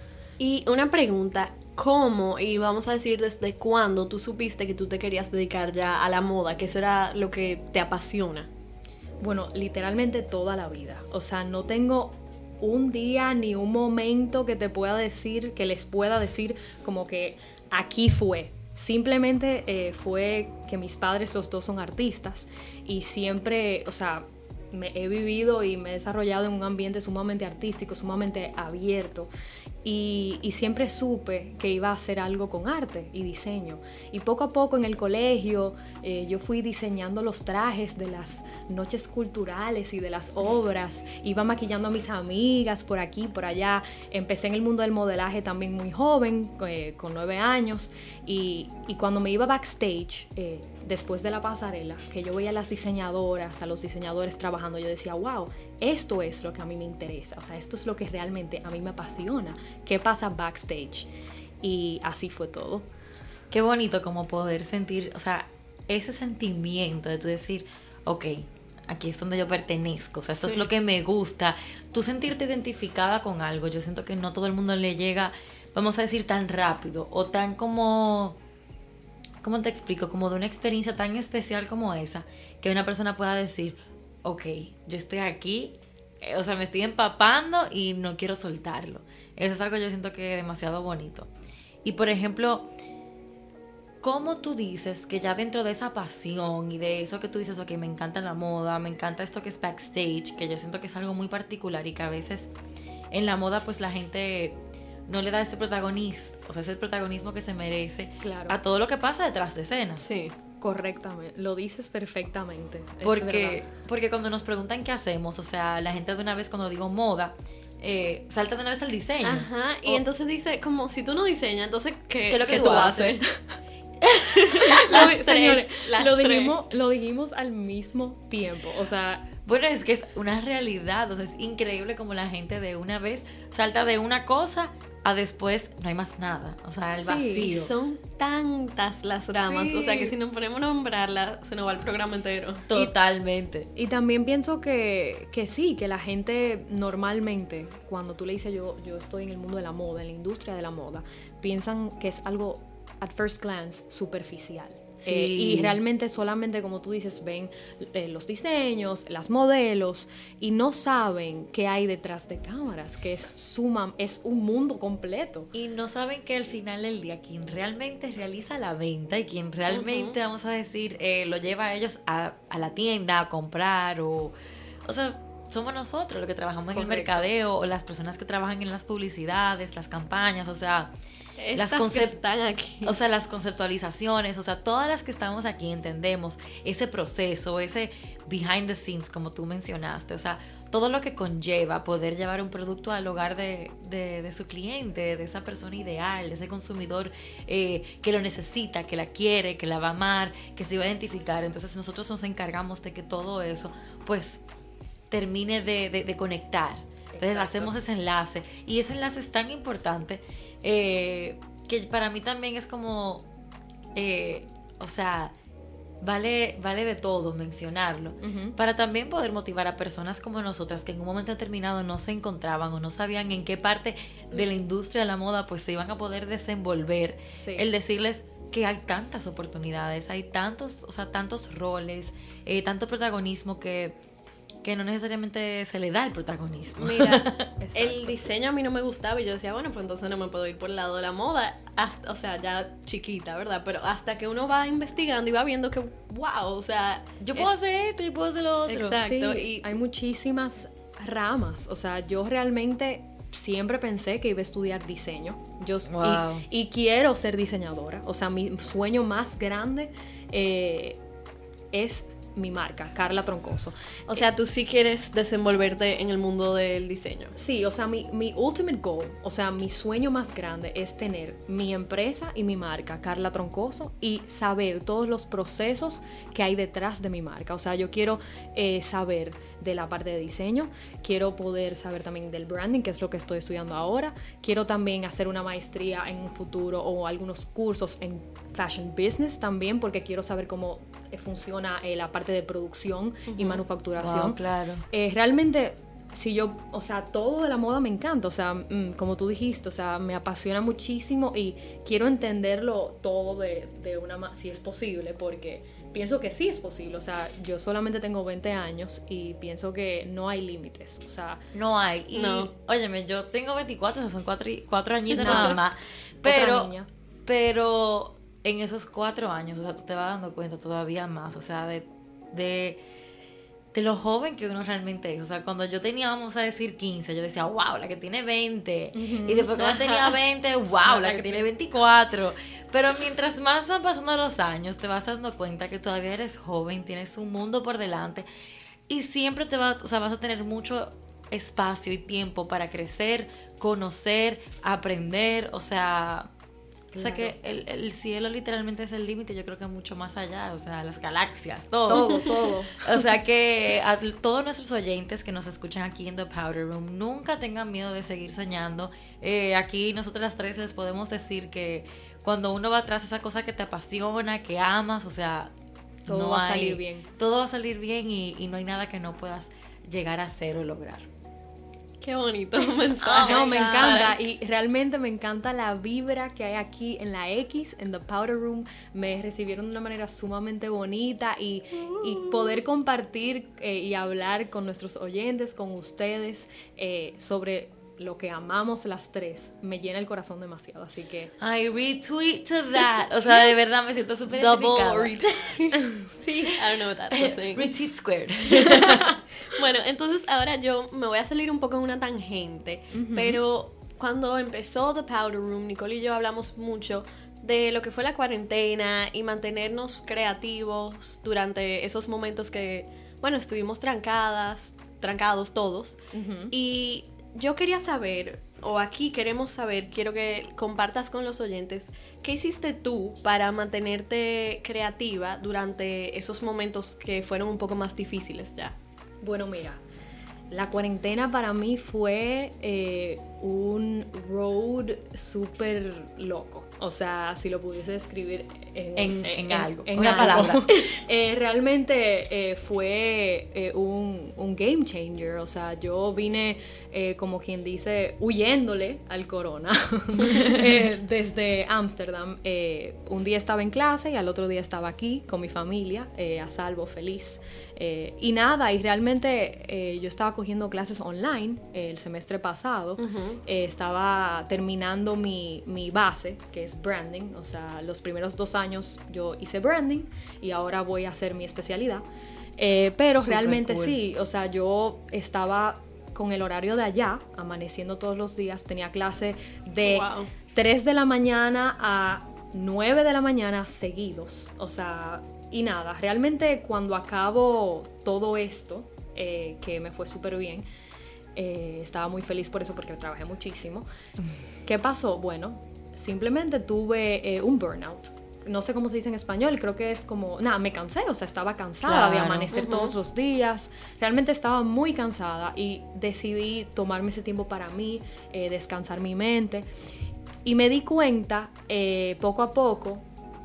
Y una pregunta, ¿cómo y vamos a decir desde cuándo tú supiste que tú te querías dedicar ya a la moda, que eso era lo que te apasiona? Bueno, literalmente toda la vida. O sea, no tengo un día ni un momento que te pueda decir, que les pueda decir como que aquí fue. Simplemente eh, fue que mis padres los dos son artistas y siempre, o sea, me he vivido y me he desarrollado en un ambiente sumamente artístico, sumamente abierto. Y, siempre supe que iba a hacer algo con arte y diseño. Y poco a poco en el colegio eh, yo fui diseñando los trajes de las noches culturales y de las obras. Iba maquillando a mis amigas por aquí, por allá. Empecé en el mundo del modelaje también muy joven, eh, con nueve años. Y, y cuando me iba backstage, eh, después de la pasarela, que yo veía a las diseñadoras, a los diseñadores trabajando, yo decía, wow, esto es lo que a mí me interesa, o sea, esto es lo que realmente a mí me apasiona. ¿Qué pasa backstage? Y así fue todo. Qué bonito como poder sentir, o sea, ese sentimiento de tú decir, ok, aquí es donde yo pertenezco, o sea, esto es lo que me gusta. Tú sentirte identificada con algo, yo siento que no todo el mundo le llega, vamos a decir, tan rápido o tan como, ¿cómo te explico? Como de una experiencia tan especial como esa, que una persona pueda decir, ok, yo estoy aquí, eh, o sea, me estoy empapando y no quiero soltarlo. Eso es algo yo siento que es demasiado bonito. Y por ejemplo, ¿Cómo tú dices que ya dentro de esa pasión y de eso que tú dices, ok, me encanta la moda, me encanta esto que es backstage, que yo siento que es algo muy particular y que a veces en la moda pues la gente no le da este protagonismo, o sea, ese protagonismo que se merece Claro. a todo lo que pasa detrás de escena. Sí. Correctamente, lo dices perfectamente. Porque, porque cuando nos preguntan qué hacemos, o sea, la gente de una vez cuando digo moda, eh, salta de una vez al diseño. Ajá, y O- entonces dice, como si tú no diseñas, entonces, ¿qué, ¿Qué es lo que tú haces? las Lo- tres, señores, las lo, tres. dijimos, lo dijimos al mismo tiempo. O sea, Bueno, es que es una realidad, o sea, es increíble como la gente de una vez salta de una cosa a después no hay más nada, o sea, el Sí, vacío. Y son tantas las ramas, Sí. o sea que si nos ponemos a nombrarlas, se nos va el programa entero. Totalmente. Y también pienso que, que sí, que la gente normalmente, cuando tú le dices yo, yo estoy en el mundo de la moda, en la industria de la moda, piensan que es algo, at first glance, superficial. Sí. Eh, y realmente solamente, como tú dices, ven eh, los diseños, las modelos, y no saben qué hay detrás de cámaras, que es, suma, es un mundo completo. Y no saben que al final del día quien realmente realiza la venta y quien realmente, vamos a decir, eh, lo lleva a ellos a, a la tienda a comprar o... O sea, somos nosotros los que trabajamos en el Correcto. mercadeo o las personas que trabajan en las publicidades, las campañas, o sea... las que están aquí. O sea, las conceptualizaciones, o sea, todas las que estamos aquí entendemos ese proceso, ese behind the scenes, como tú mencionaste, o sea, todo lo que conlleva poder llevar un producto al hogar de, de- de su cliente, de esa persona ideal, de ese consumidor eh, que lo necesita, que la quiere, que la va a amar, que se va a identificar. Entonces nosotros nos encargamos de que todo eso, pues, termine de, de- de conectar. Entonces Exacto. hacemos ese enlace y ese enlace es tan importante eh, que para mí también es como, eh, o sea, vale, vale de todo mencionarlo, para también poder motivar a personas como nosotras que en un momento determinado no se encontraban o no sabían en qué parte de la industria de la moda pues se iban a poder desenvolver, Sí. el decirles que hay tantas oportunidades, hay tantos, o sea, tantos roles, eh, tanto protagonismo que, que no necesariamente se le da el protagonismo. Mira, el diseño a mí no me gustaba y yo decía, bueno, pues entonces no me puedo ir por el lado de la moda, hasta- o sea, ya chiquita, ¿verdad? Pero hasta que uno va investigando y va viendo que, wow, o sea, Yo puedo es- hacer esto, yo puedo hacer lo otro. Exacto. Sí, y- hay muchísimas ramas. O sea, yo realmente siempre pensé que iba a estudiar diseño. Yo, y- Wow. y, quiero ser diseñadora. O sea, mi sueño más grande eh, es mi marca, Carla Troncoso. O sea, tú sí quieres desenvolverte en el mundo del diseño. Sí, o sea, mi, mi ultimate goal, o sea, mi sueño más grande es tener mi empresa y mi marca, Carla Troncoso, y saber todos los procesos que hay detrás de mi marca. O sea, yo quiero eh, saber de la parte de diseño, quiero poder saber también del branding, que es lo que estoy estudiando ahora. Quiero también hacer una maestría en un futuro o algunos cursos en fashion business también, porque quiero saber cómo eh, funciona eh, la parte de producción y manufacturación. Wow, claro. Eh, realmente, si yo, o sea, todo de la moda me encanta, o sea, mm, como tú dijiste, o sea, me apasiona muchísimo y quiero entenderlo todo de, de una si es posible, porque pienso que sí es posible, o sea, yo solamente tengo 20 años y pienso que no hay límites, o sea, No hay. Y, No. óyeme, yo tengo 24, o sea, son cuatro, y- cuatro añitos No. nada más. Pero, pero en esos cuatro años, o sea, tú te vas dando cuenta todavía más, o sea, de, de, de lo joven que uno realmente es. O sea, cuando yo tenía, vamos a decir, 15, yo decía, wow, la que tiene 20. Y después cuando tenía 20, wow, la que tiene 24. Pero mientras más van pasando los años, te vas dando cuenta que todavía eres joven, tienes un mundo por delante y siempre te va, o sea, vas a tener mucho espacio y tiempo para crecer, conocer, aprender, o sea, o sea que el, el cielo literalmente es el límite, yo creo que mucho más allá, o sea, las galaxias, todo. todo, todo. O sea que a todos nuestros oyentes que nos escuchan aquí en The Powder Room, nunca tengan miedo de seguir soñando. Eh, aquí nosotros las tres les podemos decir que cuando uno va atrás esa cosa que te apasiona, que amas, o sea, Todo no va a salir bien. Todo va a salir bien y, y no hay nada que no puedas llegar a hacer o lograr. Qué bonito mensaje. No, me God. encanta y realmente me encanta la vibra que hay aquí en la X, en The Powder Room. Me recibieron de una manera sumamente bonita y, y poder compartir eh, y hablar con nuestros oyentes, con ustedes, eh, sobre lo que amamos las tres, me llena el corazón demasiado. Así que Ay, retweet to that. O sea, de verdad me siento súper Double retweet. sí, I don't know what thing. Retweet squared. Bueno, entonces ahora yo me voy a salir un poco en una tangente, pero cuando empezó The Powder Room, Nicole y yo hablamos mucho de lo que fue la cuarentena y mantenernos creativos durante esos momentos que, bueno, estuvimos trancadas, trancados todos. Y yo quería saber, o aquí queremos saber, quiero que compartas con los oyentes, ¿qué hiciste tú para mantenerte creativa durante esos momentos que fueron un poco más difíciles ya? Bueno, mira, la cuarentena para mí fue eh, un road súper loco. O sea, si lo pudiese describir en, algo. En una palabra. Eh, realmente eh, fue un, un, game changer. O sea, yo vine, como quien dice, huyéndole al corona desde Ámsterdam. un día estaba en clase y al otro día estaba aquí con mi familia, a salvo, feliz. Eh, y nada, y realmente eh, yo estaba cogiendo clases online el semestre pasado, eh, estaba terminando mi, mi, base, que es branding, o sea, los primeros dos años yo hice branding y ahora voy a hacer mi especialidad. pero realmente sí, o sea, yo estaba con el horario de allá, amaneciendo todos los días, tenía clase de 3 de la mañana a 9 de la mañana seguidos, o sea, y nada, realmente cuando acabo todo esto, eh, que me fue súper bien, eh, estaba muy feliz por eso porque trabajé muchísimo. ¿Qué pasó? Bueno, simplemente tuve eh, un burnout. No sé cómo se dice en español, creo que es como, nada, me cansé, o sea, estaba cansada de amanecer todos los días, realmente estaba muy cansada y decidí tomarme ese tiempo para mí, descansar mi mente y me di cuenta poco a poco